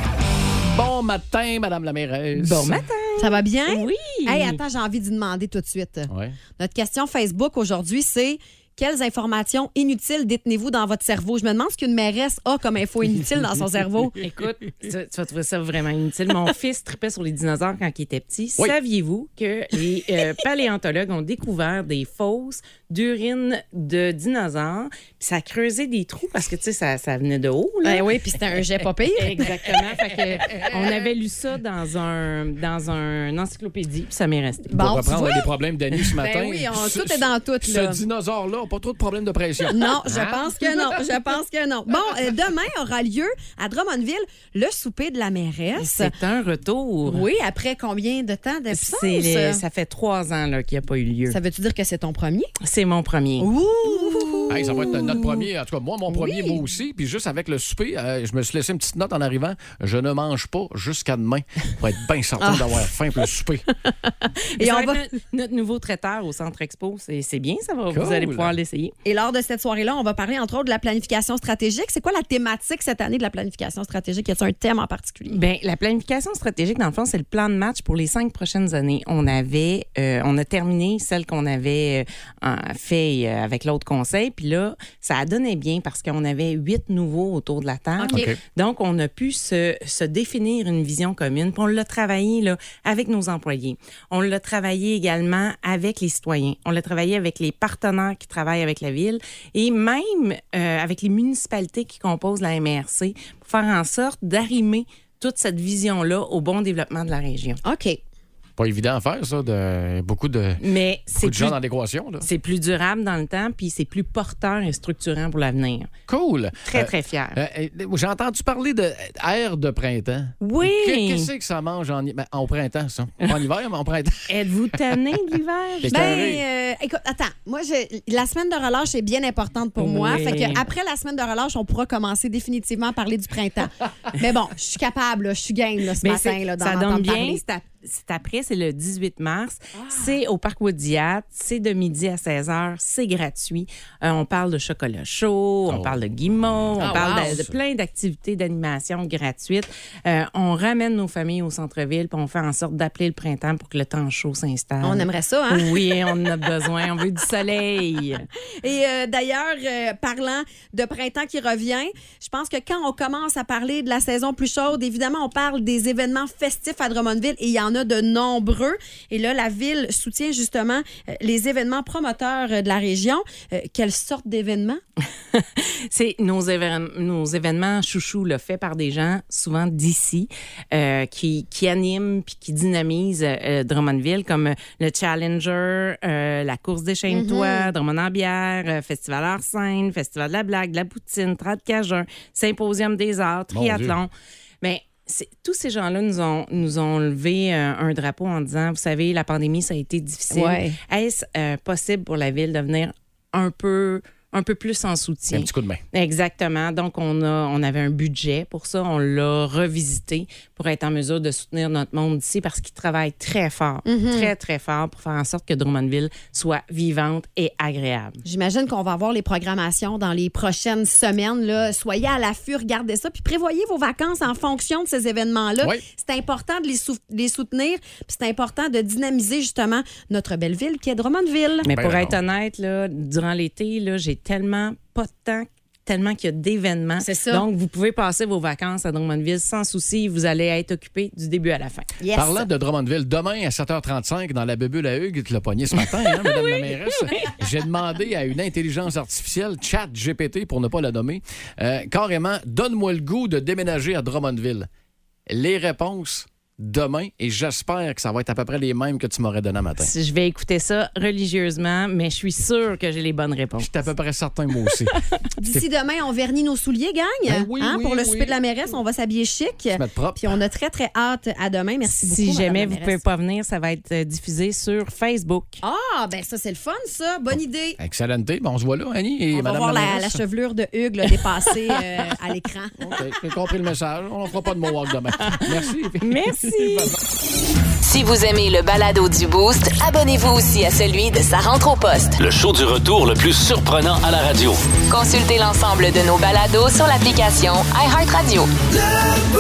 Bon matin, Madame la mairesse. Bon matin. Ça va bien? Oui. Hey, attends, j'ai envie d'y demander tout de suite. Ouais. Notre question Facebook aujourd'hui, c'est Quelles informations inutiles détenez-vous dans votre cerveau? Je me demande ce qu'une mairesse a comme info inutile dans son cerveau. Écoute, tu, tu vas trouver ça vraiment inutile. Mon fils tripait sur les dinosaures quand il était petit. Oui. Saviez-vous que les euh, paléontologues ont découvert des fosses d'urine de dinosaures? Puis ça creusait des trous parce que, tu sais, ça, ça venait de haut. Là. Ben oui, puis c'était un jet pas pire. Exactement. Fait que, on avait lu ça dans un dans un encyclopédie, puis ça m'est resté. Bon, Pour tu reprendre vois? des problèmes d'Annie ce matin. Ben oui, on- ce- tout est dans tout, Ce là. dinosaure-là n'a pas trop de problèmes de pression. Non, je Hein? pense que non. Je pense que non. Bon, euh, demain aura lieu à Drummondville le souper de la mairesse. C'est un retour. Oui, après combien de temps d'absence? C'est les- ça fait trois ans là, qu'il n'y a pas eu lieu. Oh, Ça veut-tu dire que c'est ton premier? C'est mon premier. Ouh! Hey, ça va être notre premier, en tout cas moi, mon premier, moi aussi. Puis juste avec le souper, euh, je me suis laissé une petite note en arrivant. Je ne mange pas jusqu'à demain pour être bien Ah. certain d'avoir faim pour le souper. Et on on va... être no- notre nouveau traiteur au Centre Expo, c'est c'est bien, ça va. Vous Cool. allez pouvoir l'essayer. Et lors de cette soirée-là, on va parler entre autres de la planification stratégique. C'est quoi la thématique cette année de la planification stratégique? Y a-t-il un thème en particulier? Ben, la planification stratégique, dans le fond, c'est le plan de match pour les cinq prochaines années. On avait, euh, on a terminé celle qu'on avait euh, en- fait euh, avec l'autre conseil, puis là, ça a donné bien parce qu'on avait huit nouveaux autour de la table. OK. OK. Donc, on a pu se, se définir une vision commune, puis on l'a travaillé là, avec nos employés. On l'a travaillé également avec les citoyens. On l'a travaillé avec les partenaires qui travaillent avec la ville et même euh, avec les municipalités qui composent la MRC pour faire en sorte d'arrimer toute cette vision-là au bon développement de la région. OK. Pas évident à faire, ça, de beaucoup de, Mais beaucoup c'est de gens plus, dans l'équation. là. c'est plus durable dans le temps, puis c'est plus porteur et structurant pour l'avenir. Cool. Très, Euh, très fier. euh, euh, J'ai entendu parler de air de printemps. oui! Qu'est- Qu'est-ce que ça mange en, hi- ben, en printemps, ça? Pas en hiver, mais en printemps. Êtes-vous tanné de l'hiver? C'est Ben, carré. euh, écoute, attends, moi, je- la semaine de relâche est bien importante pour moi. Oui. Fait que après la semaine de relâche, on pourra commencer définitivement à parler du printemps. Mais bon, je suis capable, là, je suis game là, ce Mais matin c'est- là, d'en ça entendre donne bien. parler. Ah. C'est, ap- c'est après, c'est le 18 mars. C'est au Parc Waudiat. C'est de midi à 16 h. C'est gratuit. Euh, on parle de chocolat chaud, on Oh. parle de guimauve, Ah, on parle wow. de, de plein d'activités d'animation gratuites. Euh, on ramène nos familles au centre-ville puis on fait en sorte d'appeler le printemps pour que le temps chaud s'installe. On aimerait ça, hein? Oui, on en a besoin. On veut du soleil. Et euh, d'ailleurs, euh, parlant de printemps qui revient, je pense que quand on commence à parler de la saison plus chaude, évidemment, on parle des événements festifs à Drummondville et il y en a de nombreux. Et là, la ville soutient justement euh, les événements promoteurs euh, de la région. Euh, quelle sorte d'événements? C'est nos, évén- nos événements chouchous, là, faits par des gens souvent d'ici, euh, qui, qui animent puis qui dynamisent euh, Drummondville, comme euh, le Challenger, euh, la course des chaînes toi Drummond en bière, euh, Festival Art Scène, Festival de la blague, de la poutine, Trad Cajun, Symposium des arts, Mon Dieu. Triathlon. Mais c'est- tous ces gens-là nous ont, nous ont levé euh, un drapeau en disant, vous savez, la pandémie, ça a été difficile. Ouais. Est-ce euh, possible pour la ville de venir un peu, un peu plus en soutien? Un petit coup de main. Exactement. Donc, on, a, on avait un budget pour ça. On l'a revisité pour être en mesure de soutenir notre monde d'ici parce qu'ils travaillent très fort, Mhm. très, très fort pour faire en sorte que Drummondville soit vivante et agréable. J'imagine qu'on va avoir les programmations dans les prochaines semaines. Là. Soyez à l'affût, regardez ça, puis prévoyez vos vacances en fonction de ces événements-là. Oui. C'est important de les, sou- les soutenir, puis c'est important de dynamiser justement notre belle ville qui est Drummondville. Mais Ben pour non. être honnête, là, durant l'été, là, j'ai tellement pas de temps tellement qu'il y a d'événements. C'est ça. Donc, vous pouvez passer vos vacances à Drummondville sans souci. Vous allez être occupé du début à la fin. Yes. Parlant de Drummondville, demain à 7h35, dans la bubule à Hugues, tu l'as pogné ce matin, hein, madame la mairesse, j'ai demandé à une intelligence artificielle, chat GPT pour ne pas la nommer, euh, carrément, donne-moi le goût de déménager à Drummondville. Les réponses demain, et j'espère que ça va être à peu près les mêmes que tu m'aurais donné matin. Si Je vais écouter ça religieusement, mais je suis sûre que j'ai les bonnes Je réponses. suis à peu près certain, moi aussi. D'ici demain, on vernit nos souliers, gang. Ben oui, Hein, oui, pour le oui. souper de la mairesse, on va s'habiller chic. Se mettre propre. Puis on a très, très hâte à demain. Merci beaucoup. si Madame jamais la vous mairesse. pouvez pas venir, ça va être euh, diffusé sur Facebook. Ah, ben ça, c'est le fun, ça. Bonne idée. Excellente. Ben, on se voit là, Annie et On va madame voir la la, la mairesse. chevelure de Hugues là, dépasser euh, à l'écran. OK, j'ai compris le message. On ne fera pas de mohawk demain. Merci. Merci. Si vous aimez le balado du Boost, abonnez-vous aussi à celui de sa rentre au poste. Le show du retour le plus surprenant à la radio. Consultez l'ensemble de nos balados sur l'application iHeartRadio.